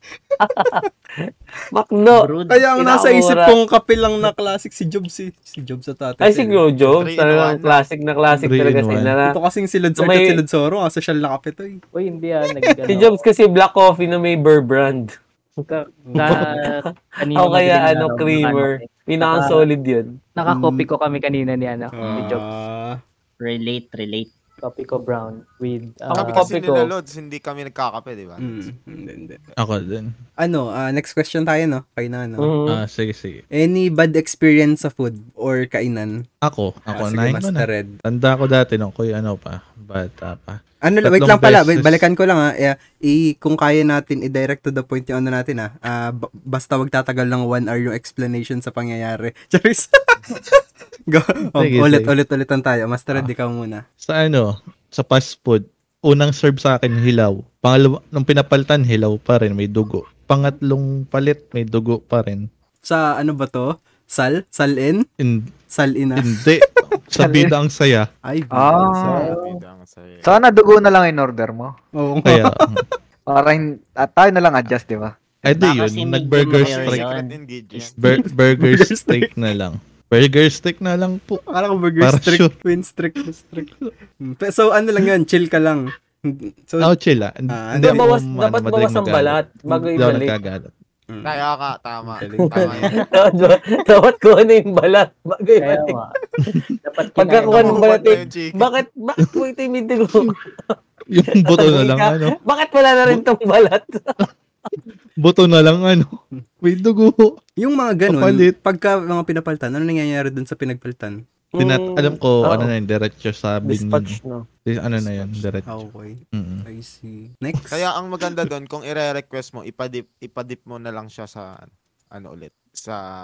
Makno. Brood. Kaya ang nasa Inaura. isip kong kape lang na classic si Jobs eh. Si Jobs at ate. Ay, si Jojo. Three in Talagang one. classic na classic Three talaga in one. sila na. Ito kasing si Lods Art May- at si Lods Oro. Ang social na kape to eh. Uy, hindi ah. Nag, Si Jobs kasi black coffee na may Burr brand. Ka, ka, kanina O kaya madilim na ano, raw, creamer. nakano- Pinakang Saka- solid yun. Ah. Naka-copy ko kami kanina ni ano, ni Jobs. Ah. Relate, relate. Copy ko brown with uh, Ako Kami copy kasi ko. nila Lods, hindi kami nagkakape, di ba? Mm, hindi, hindi. Ako din. Ano, ah, next question tayo, no? Kay na, no? Mhm. Ah, sige, sige. Any bad experience sa food or kainan? Ako. Ako, Ah, sige, nine ko Master na. Red. Tanda ko dati nung kuya ano pa, bata pa. Ano, wait Tatlong lang pala, wait, beses. balikan ko lang ha. Eh, i- kung kaya natin, i-direct to the point yung ano natin ha. Ah, ba- basta wag tatagal lang one hour yung explanation sa pangyayari. Charis. Go. Oh, Sige, ulit, sige. Ah. ulit, ulitan tayo. Master Red, ikaw muna. Sa ano, sa fast food, unang serve sa akin hilaw. Pangalawa, nung pinapalitan hilaw pa rin, may dugo. Pangatlong palit, may dugo pa rin. Sa ano ba to? Sal? Salin? In, Salin na. hindi. sa bida ang saya. Ay, Ah. sal. Bida ang saya. Sana dugo na lang in order mo. Oo nga. Kaya, mm. Para hin- at tayo na lang adjust, di ba? ay di Baka si yun, Miggy nag-burger Mayer strike. yun. Secret ingredient. Bur- burger steak na lang. Burger steak na lang po. Akala ko burger Para strict, sure. win strict, strict. Mm, pe- So, ano lang yun, chill ka lang. So, Oh, chill ah. Ah, Hindi dapat ako, bawas- ano, dapat madaling bawas ang magalit. balat bago Hindi ako ibalik. nagkagalit. mm. Kaya ka, tama. Galing. Tama yun. Dapat ko na yung balat bago Kaya ibalik. nga. Dapat Pagka kinain kuha mo. ng Tumuhubad balat na eh. yung chicken. Bakit, bakit po ito yung middle ko? Yung buto na lang, ano. Bakit wala na rin tong balat? Buto na lang, ano. May dugo. Yung mga ganun, Kapalit. pagka mga pinapalitan, ano nangyayari dun sa pinagpalitan? Tinat- Mm, alam ko, oo. ano na yun, diretso sa bin. Dispatch, no? Ano na yun, diretso. Okay, Mm-mm. I see. Next. Kaya ang maganda doon, kung ire-request mo, ipadip, ipadip mo na lang siya sa, ano ulit, sa